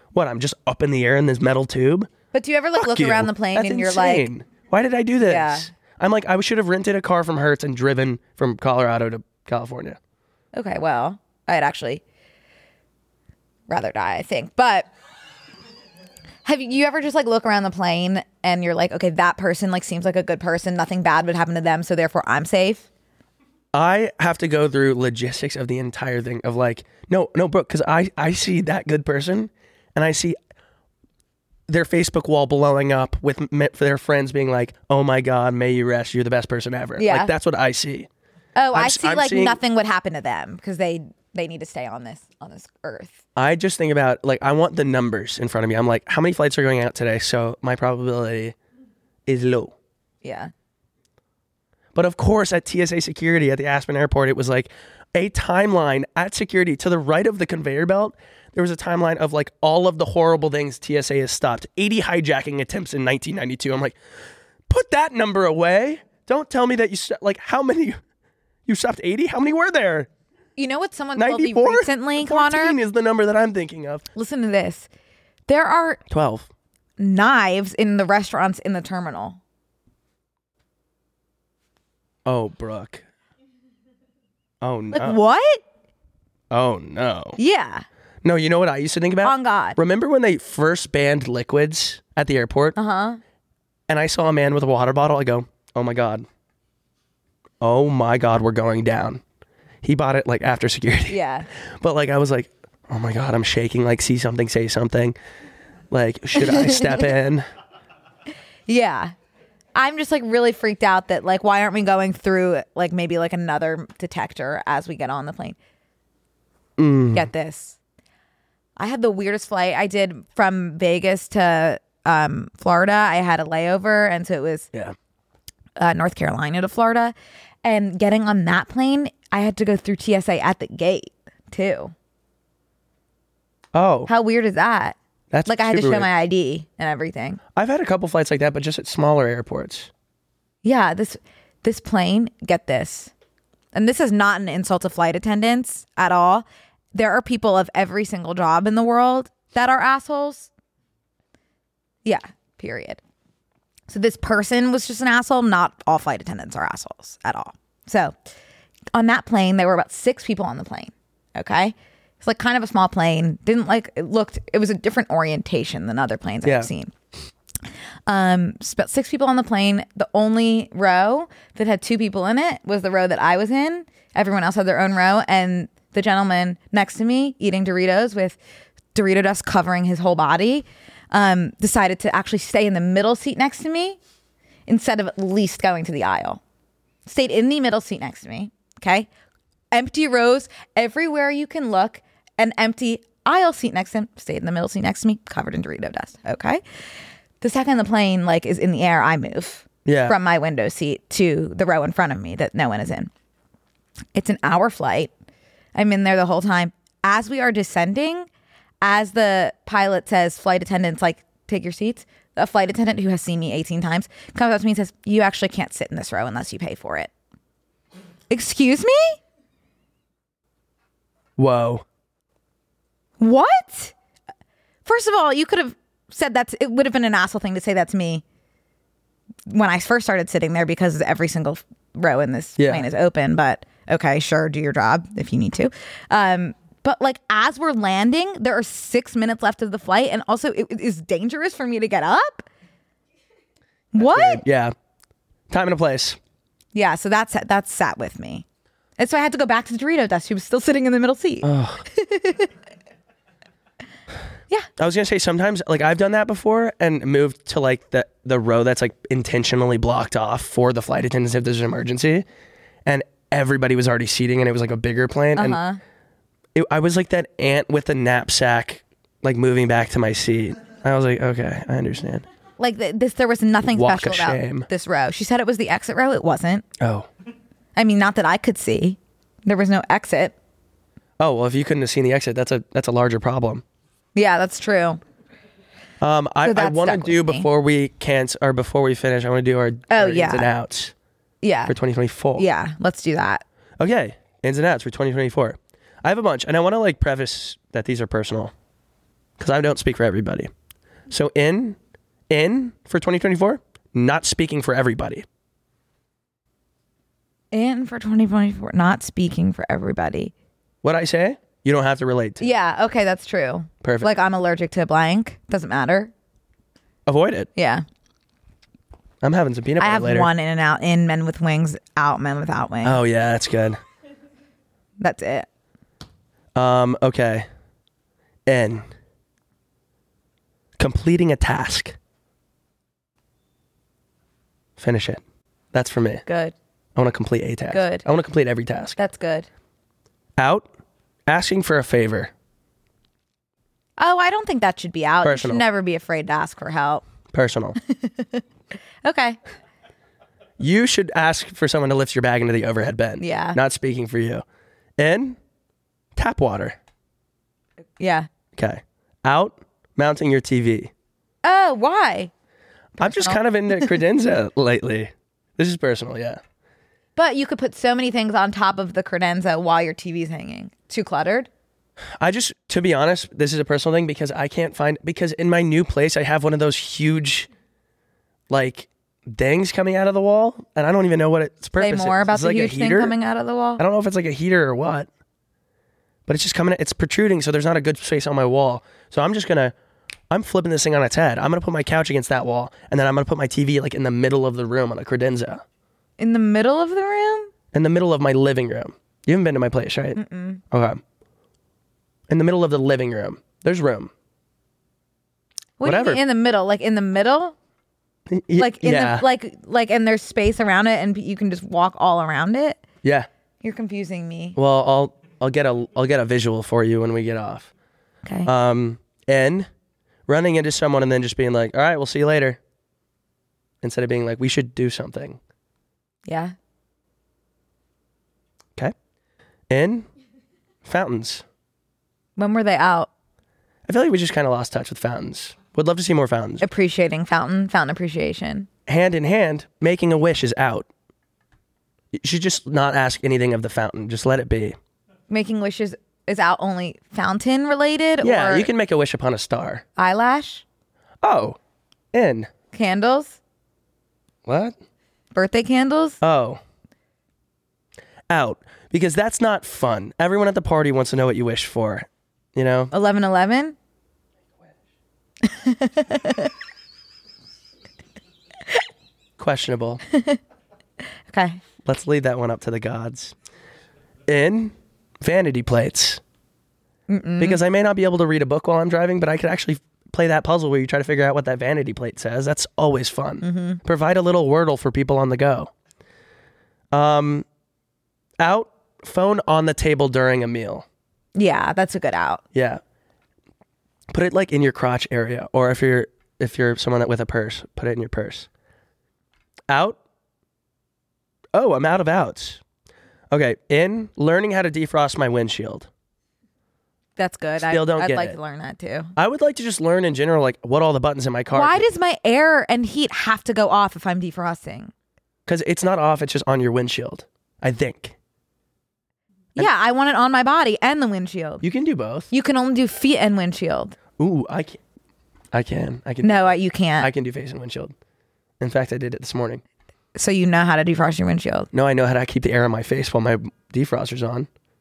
What? I'm just up in the air in this metal tube. But do you ever like Fuck look you. around the plane That's and you're like, insane. why did I do this? Yeah. I'm like, I should have rented a car from Hertz and driven from Colorado to California. okay, well, I'd actually rather die, I think. But have you ever just like look around the plane and you're like, okay, that person like seems like a good person. Nothing bad would happen to them, so therefore I'm safe. I have to go through logistics of the entire thing of like, no, no, Brooke, because I, I see that good person and I see their Facebook wall blowing up with m- for their friends being like, oh my God, may you rest. You're the best person ever. Yeah. Like, that's what I see. Oh, i I'm s- see I'm like seeing- nothing would happen to them because they they need to stay on this on this earth. I just think about, like, I want the numbers in front of me. I'm like, how many flights are going out today? So my probability is low. Yeah. But of course, at TSA security at the Aspen airport, it was like a timeline at security to the right of the conveyor belt. There was a timeline of like all of the horrible things TSA has stopped 80 hijacking attempts in 1992. I'm like, put that number away. Don't tell me that you, st- like, how many, you stopped 80? How many were there? You know what someone told me 94? recently, 14 Connor? is the number that I'm thinking of. Listen to this. There are 12. knives in the restaurants in the terminal. Oh, Brooke. Oh, no. Like what? Oh, no. Yeah. No, you know what I used to think about? On God. Remember when they first banned liquids at the airport? Uh huh. and I saw a man with a water bottle, I go, "Oh my god, oh my god, we're going down." He bought it like after security, Yeah. but like I was like, "Oh my god, I'm shaking." Like, see something, say something. Like, should I step in? Yeah. I'm just like really freaked out that like why aren't we going through like maybe like Mm. another detector as we get on the plane? Get this. I had the weirdest flight. I did from Vegas to um, Florida. I had a layover, and so it was Yeah. uh, North Carolina to Florida. And getting on that plane, I had to go through TSA at the gate too. Oh, How weird is that? that's like I had to super weird. show my ID and everything. I've had a couple flights like that, but just at smaller airports. Yeah, this this plane, get this. And this is not an insult to flight attendants at all. There are people of every single job in the world that are assholes. Yeah, period. So this person was just an asshole. Not all flight attendants are assholes at all. So on that plane, there were about six people on the plane. Okay. It's like kind of a small plane. Didn't like it looked it was a different orientation than other planes Yeah. I've seen. Um, s- about six people on the plane. The only row that had two people in it was the row that I was in. Everyone else had their own row, and the gentleman next to me, eating Doritos with Dorito dust covering his whole body, um, decided to actually stay in the middle seat next to me instead of at least going to the aisle. Stayed in the middle seat next to me. Okay, empty rows everywhere you can look, an empty aisle seat next to him. Stayed in the middle seat next to me, covered in Dorito dust. Okay the second the plane like is in the air, I move Yeah. from my window seat to the row in front of me that no one is in. It's an hour flight. I'm in there the whole time. As we are descending, as the pilot says, flight attendants like take your seats. A flight attendant who has seen me 18 times comes up to me and says, "You actually can't sit in this row unless you pay for it." Excuse me? Whoa. What? First of all, you could have said that's it would have been an asshole thing to say that's me when I first started sitting there because every single row in this Yeah. plane is open, but okay, sure, do your job if you need to. Um but like as we're landing, there are 6 minutes left of the flight and also it it is dangerous for me to get up. What? Yeah. Time and a place. Yeah, so that's that's sat with me. And so I had to go back to Dorito Dust. She was still sitting in the middle seat. I was gonna say sometimes like I've done that before and moved to like the the row that's like intentionally blocked off for the flight attendants if there's an emergency, and everybody was already seating and it was like a bigger plane Uh-huh. and it, I was like that ant with a knapsack like moving back to my seat. I was like, okay, I understand. like th- this there was nothing Walk special of about shame. this row she said it was the exit row it wasn't Oh, i mean not that i could see there was no exit oh well, if you couldn't have seen the exit, that's a that's a larger problem. yeah that's true Um, I, So I that want to stuck do with me. before we can't or before we finish. I want to do our, Oh, our yeah. ins and outs yeah for 2024. yeah let's do that Okay, ins and outs for 2024. I have a bunch, and I want to like preface that these are personal because I don't speak for everybody. So in in for 2024, not speaking for everybody. and for 2024 not speaking for everybody What I say, you don't have to relate to. yeah okay that's true Perfect. like i'm allergic to blank doesn't matter Avoid it. yeah I'm having some peanut i butter have later. one in and out in men with wings out men without wings Oh yeah, that's good. that's it Um, okay. In completing a task. Finish it. That's for me. good I want to complete a task. Good. I want to complete every task. that's good out asking for a favor oh i don't think that should be out you Personal. should never be afraid to ask for help personal okay you should ask for someone to lift your bag into the overhead bin Yeah. not speaking for you in tap water yeah okay out mounting your tv oh why i'm just kind of into credenza lately this is personal yeah But you could put so many things on top of the credenza while your TV's hanging. Too cluttered? i just to be honest this is a personal thing because i can't find because in my new place i have one of those huge like things coming out of the wall and i don't even know what its Say purpose is more about It's the like a huge thing heater. coming out of the wall. I don't know if it's like a heater or what, but it's just coming. It's protruding, so there's not a good space on my wall. So I'm just gonna, I'm flipping this thing on its head. I'm gonna put my couch against that wall, and then I'm gonna put my TV like in the middle of the room on a credenza, In the middle of the room? in the middle of my living room. You haven't been to my place, right? Mm-mm. Okay. In the middle of the living room, there's room. What do you Whatever. mean in the middle? Like in the middle? Y- Like in yeah, the like like and there's space around it and you can just walk all around it? yeah. You're confusing me. Well, I'll I'll get a I'll get a visual for you when we get off. Okay. Um, and running into someone and then just being like, all right, we'll see you later. Instead of being like, we should do something. yeah. Okay. And fountains. When were they out? I feel like we just kind of lost touch with fountains. Would love to see more fountains. Appreciating fountain, fountain appreciation. Hand in hand, making a wish is out. You should just not ask anything of the fountain. Just let it be. Making wishes is out only fountain related Yeah, or you can make a wish upon a star. eyelash, Oh, in. candles, What? birthday candles. Oh. Out. Because that's not fun. Everyone at the party wants to know what you wish for. You know? Eleven eleven. Questionable. Okay. Let's leave that one up to the gods. In vanity plates. Because I may not be able to read a book while I'm driving, but I could actually play that puzzle where you try to figure out what that vanity plate says. That's always fun. Provide a little wordle for people on the go. Um, out, phone on the table during a meal. Yeah, that's a good out. Yeah. Put it like in your crotch area, or if you're if you're someone that with a purse, put it in your purse. Out. Oh, I'm out of outs. Okay, in learning how to defrost my windshield. That's good. Still I, don't I'd get like it. to learn that too. I would like to just learn in general, like what all the buttons in my car. Why does my air and heat have to go off if I'm defrosting? Because it's not off; it's just on your windshield. I think Yeah, I want it on my body and the windshield. you can do both. You can only do feet and windshield. Ooh, I can. I can. I can. No, I- you can't. I can do face and windshield. In fact, I did it this morning. so you know how to defrost your windshield. No, I know how to keep the air on my face while my defroster's on.